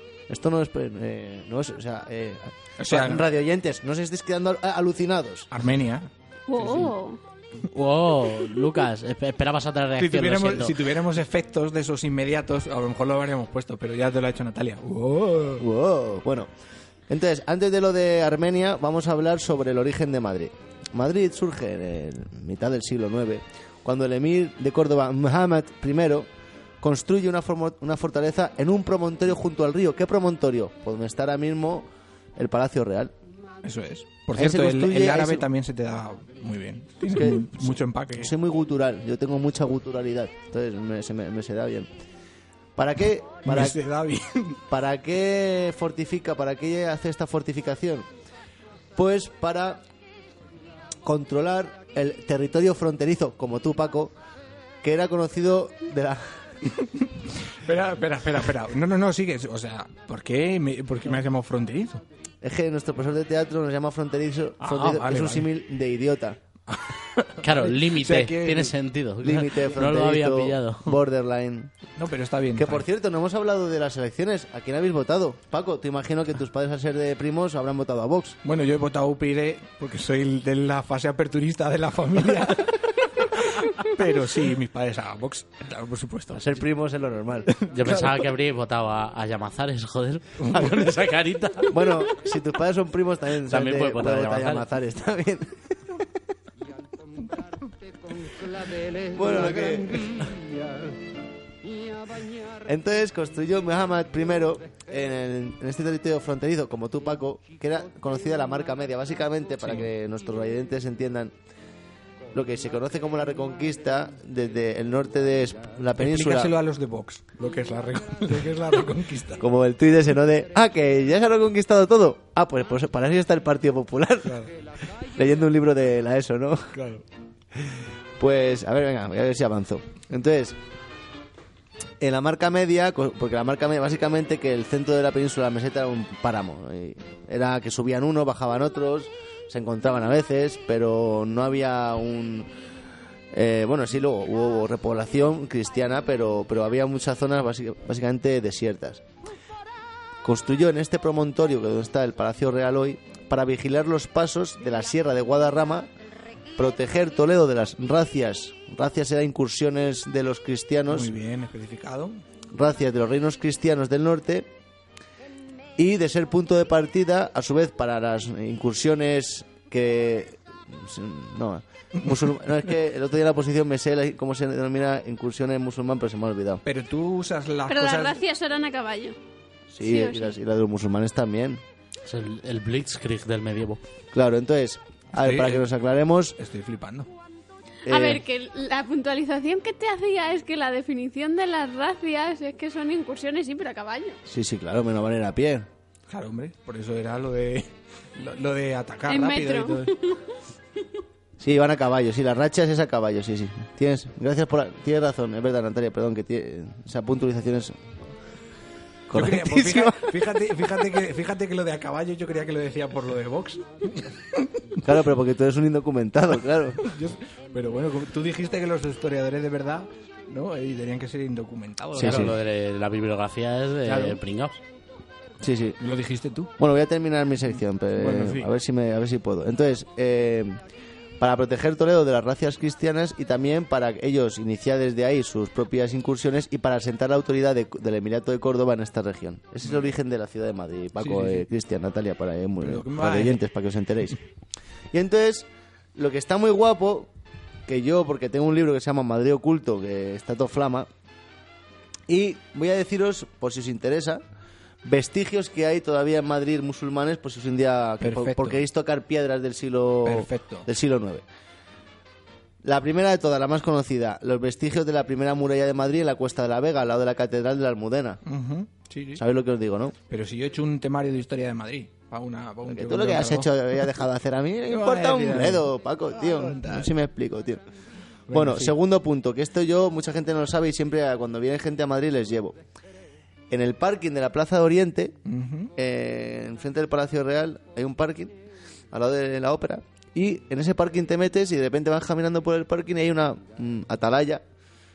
Esto no es, eh, no es, o sea, eh, O sea, pa- radio oyentes, no os estéis quedando al- eh, alucinados. Armenia. Oh, Wow, Lucas, esp- esperabas otra Si reacción. lo tuviéramos, siento. si tuviéramos efectos de esos inmediatos, a lo mejor lo habríamos puesto, pero ya te lo ha hecho Natalia. Uh, ¡Wow! Wow. Bueno, entonces, antes de lo de Armenia, vamos a hablar sobre el origen de Madrid. Madrid surge en el- mitad del siglo IX, cuando el emir de Córdoba, Muhammad I, construye una, formo- una fortaleza en un promontorio junto al río. ¿Qué promontorio? Pues donde está ahora mismo el Palacio Real. Eso es. Por Ahí se cierto, el, construye, el ahí árabe se- también se te da muy bien. Es Tiene que- mu- mucho empaque. Soy muy gutural, yo tengo mucha guturalidad, entonces me, se, me, me se da bien. ¿Para qué? Para, Se da bien. ¿Para qué fortifica? ¿Para qué hace esta fortificación? Pues para controlar el territorio fronterizo, como tú, Paco, que era conocido de la... Espera, espera, espera, espera. No, no, no, sigue. O sea, ¿por qué me, por qué me has llamado fronterizo? Es que nuestro profesor de teatro nos llama fronterizo, Ah, fronterizo, vale, es un vale. símil de idiota. Claro, límite, O sea que- tiene sentido. Límite, Pues no fronterizo, lo había pillado. borderline. No, pero está bien. Que está por bien. cierto, no hemos hablado de las elecciones. ¿A quién habéis votado? Paco, te imagino que tus padres, al ser de primos, habrán votado a Vox. Bueno, yo he votado UPyD porque soy el de la fase aperturista de la familia. pero sí, mis padres a Vox, claro, por supuesto. Al ser primos es lo normal. Yo pensaba que habría votado a, a Llamazares, joder, con esa carita. Bueno, si tus padres son primos también, También puedes puede votar a Llamazares. está bien. y alfombrarte con claveles Bueno, la lo que- Gran Vía, y a bañarte Entonces construyó Muhammad I en, el- en este territorio fronterizo, como tú, Paco, que era conocida la marca media. Básicamente, para que nuestros residentes entiendan lo que se conoce como la reconquista desde el norte de Esp- la Explícaselo península. a los de Vox, lo que es la, recon- lo que es la reconquista. Como el tuit ese, ¿no? De, ah, que ya se lo ha conquistado todo. Ah, pues, pues para eso está el Partido Popular. Claro, Leyendo un libro de la ESO, ¿no? claro. Pues, a ver, venga, voy a ver si avanzo. Entonces, en la marca media, co- porque la marca media, básicamente que el centro de la península de la meseta era un páramo. ¿no? Y Era que subían unos, bajaban otros, se encontraban a veces, pero no había un... eh, bueno, sí, luego hubo repoblación cristiana, pero, pero había muchas zonas básica- básicamente desiertas. Construyó en este promontorio, que donde está el Palacio Real hoy, para vigilar los pasos de la Sierra de Guadarrama proteger Toledo de las racias. Racias eran incursiones de los cristianos, Muy bien especificado. racias de los reinos cristianos del norte, y de ser punto de partida, a su vez, para las incursiones que. No, musulm- no, es que el otro día en la posición me sé la- cómo se denomina incursiones musulmán, pero se me ha olvidado. Pero tú usas las pero las cosas... gracias eran a caballo. Sí, Sí o y, sí. las- y la de los musulmanes también. Es el, el Blitzkrieg del medievo. Claro, entonces, a ver, Sí. para que nos aclaremos. Estoy flipando. A eh, ver, que la puntualización que te hacía es que la definición de las racias es que son incursiones, sí, pero a caballo. Sí, sí, claro, menos van a ir a pie. Claro, hombre, por eso era lo de, lo, lo de atacar En rápido y metro. todo. Sí, van a caballo, sí, las rachas es a caballo, sí, sí. Tienes, gracias por la- tienes razón, es verdad, Natalia, perdón, que tie- esa puntualización es Yo creía- pues correctísima. fíjate, fíjate, fíjate que, fíjate que lo de a caballo yo creía que lo decía por lo de Vox. Claro, pero porque tú eres un indocumentado, claro. Yo- pero bueno, como tú dijiste que los historiadores de verdad, ¿no? Eh, Y tenían que ser indocumentados. Claro, Ah, Claro, lo de la bibliografía es de Claro. pringaos. Sí, sí. Lo dijiste tú. Bueno, voy a terminar mi sección, pero, Bueno, eh, sí. a ver si me, a ver si puedo. Entonces, eh, para proteger Toledo de las racias cristianas y también para ellos iniciar desde ahí sus propias incursiones y para asentar la autoridad de- del Emirato de Córdoba en esta región. Ese es el origen de la ciudad de Madrid. Paco, Sí, sí, sí. eh, Cristian, Natalia, para, eh, muy- Pero, ¿qué me para va a oyentes, para que os enteréis. Y entonces, lo que está muy guapo que yo, porque tengo un libro que se llama Madrid Oculto, que está todo flama, y voy a deciros, por si os interesa, vestigios que hay todavía en Madrid musulmanes, por si es un día... que- Perfecto. porque queréis tocar piedras del siglo... Perfecto. Del siglo IX. La primera de todas, la más conocida, los vestigios de la primera muralla de Madrid en la Cuesta de la Vega, al lado de la Catedral de la Almudena. Ujú, sí, sí. ¿Sabéis lo que os digo, no? Pero si yo he hecho un temario de historia de Madrid, para una, pa' un Que tío tú lo me que has encargó. hecho, habías dejado de hacer a mí, me ¿Qué importa vas a un decir a mí? dedo, Paco, tío. aguantar. No sé si me explico, tío. Bueno, sí. segundo punto, que esto yo, mucha gente no lo sabe y siempre a- cuando viene gente a Madrid les llevo. En el parking de la Plaza de Oriente, Ujú. eh, enfrente del Palacio Real, hay un parking al lado de la ópera. Y en ese parking te metes y de repente vas caminando por el parking y hay una mm, atalaya